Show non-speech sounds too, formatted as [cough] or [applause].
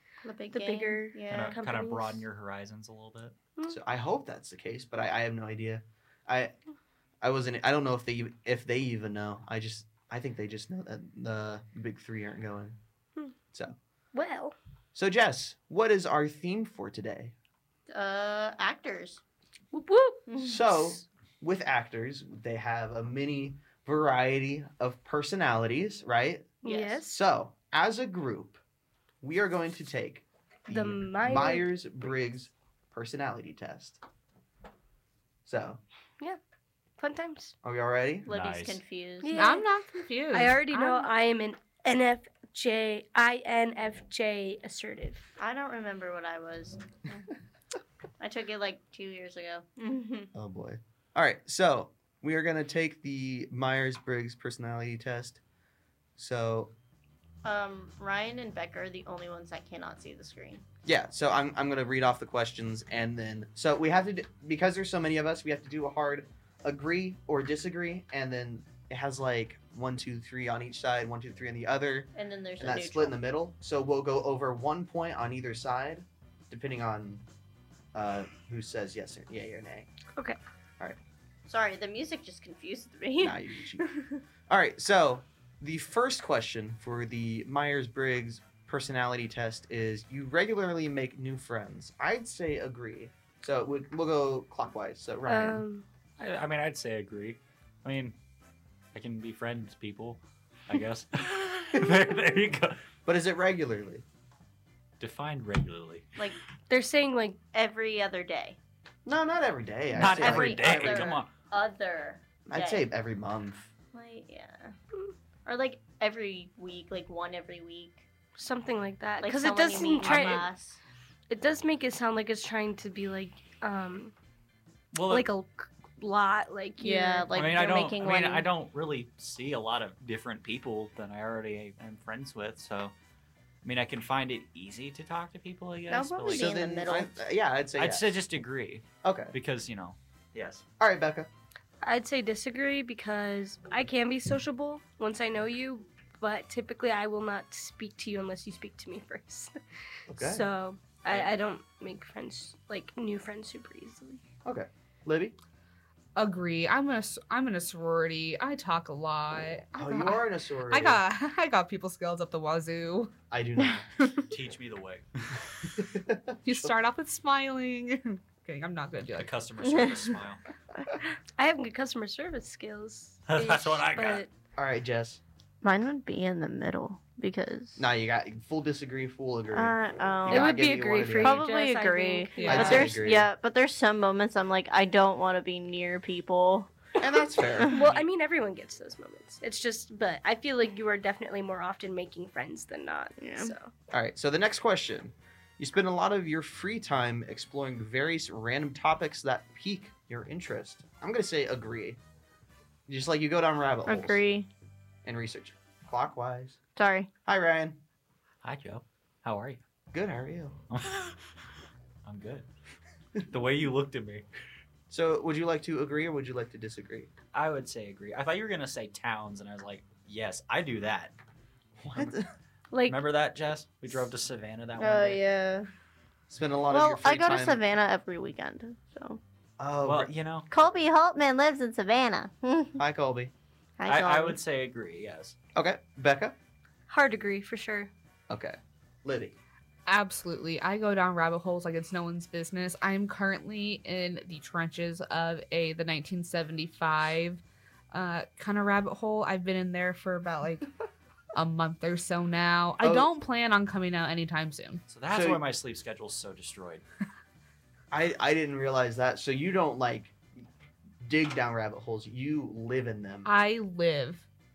The big, The game, bigger Yeah. kinda- kind of companies. broaden your horizons a little bit. So I hope that's the case, but I, I have no idea. I I wasn't. I don't know if they even- if they even know. I just I think they just know that the big three aren't going. Hmm. So Well, so Jess, what is our theme for today? Uh, actors. whoop whoop. So with actors, they have a mini variety of personalities, right? Yes. Yes. So as a group, we are going to take The Myers- Myers Briggs personality test. So, Fun times. are we all ready? Libby's Nice. confused. Yeah. I'm not confused. I already know I'm- I am an NFJ, INFJ assertive. I don't remember what [laughs] I was. I took it like two years ago. Mm. Mm-hmm. Mm-hmm. Oh boy. All right. So we are gonna take the Myers Briggs personality test. So Um, Ryan and Becker are the only ones that cannot see the screen. yeah. So I'm I'm gonna read off the questions and then so we have to do, because there's so many of us we have to do a hard agree or disagree and then it has like one two three on each side one two three on the other And then there's and a that's split in the neutral. middle. So we'll go over one point on either side, depending on uh, who says yes or yay or nay. Sorry, the music just confused [laughs] me. [laughs] Nah, you cheat. All right. So the first question for the Myers Briggs personality test is: You regularly make new friends. I'd say agree. So it would, we'll go clockwise. So Ryan, Um, I, I mean, I'd say agree. I mean, I can befriend people, I guess. [laughs] there, there you go. but is it regularly? Defined regularly. like they're saying like every other day. No, not every day. I'd Not say like- every every day. other- Come on. Other. I'd day. say every month. Like yeah. Or like every week, like one every week. something like that Like because it someone you meet in doesn't try. class. It does make it sound like it's trying to be like um Well, like a lot like you're- Yeah, like I mean, you're I don't. making I mean, one. I don't really see a lot of different people than I already am friends with. So, I mean, I can find it easy to talk to people. I guess. but, probably like, Be in the middle. I- yeah, I'd say. I'd yes. say just agree okay. because you know. Yes. All right, Becca. I'd say disagree because I can be sociable once I know you, but typically I will not speak to you unless you speak to me [laughs] first. Okay. So I, I don't make friends like new friends super easily. Libby. agree. I'm in a s- I'm in a sorority. I talk a lot. I Oh, got- you are in a sorority. I got [laughs] I got people skills up the wazoo. I do [laughs] not. Teach me the way. You start off with smiling. [laughs] okay, I'm not gonna do A that. customer service [laughs] smile. I have good customer service skills. That's what I got. But All right, Jess. Mine would be in the middle because No, you got full disagree, full agree. oh. You it gotta would give be me one agree of for you. the other. Probably Jess, I agree. think. Yeah. But I'd say there's agree. yeah, but there's some moments I'm like I don't want to be near people. and that's [laughs] fair. Well, I mean, everyone gets those moments. It's just, but I feel like you are definitely more often making friends than not. Yeah. So All right, so the next question. You spend a lot of your free time exploring various random topics that pique your interest. I'm going to say agree. Just like you go down rabbit holes Agree. and research clockwise. Sorry. Hi, Ryan. Hi, Joe. How are you? Good, how are you? I'm good. the way you looked at me. So, would you like to agree or would you like to disagree? I would say agree. I thought you were gonna say towns, and I was like, yes, I do that. Like, Remember that, Jess? We drove to Savannah that one. Oh day. yeah. [laughs] Spend a lot of your Well, free I go to time- Savannah every weekend. So Oh, Well, right. you know, Colby Holtman lives in Savannah. [laughs] Hi, hi, Colby. I, I Colby. would say agree. Yes. Okay, Becca. hard degree for sure. Okay, Liddy. Absolutely. I go down rabbit holes like it's no one's business. I'm currently in the trenches of a the 1975 uh kind of rabbit hole. I've been in there for about like a month or so now. Oh. I don't plan on coming out anytime soon. So that's So- why my sleep schedule's so destroyed. I I didn't realize that. So you don't like dig down rabbit holes. You live in them. I live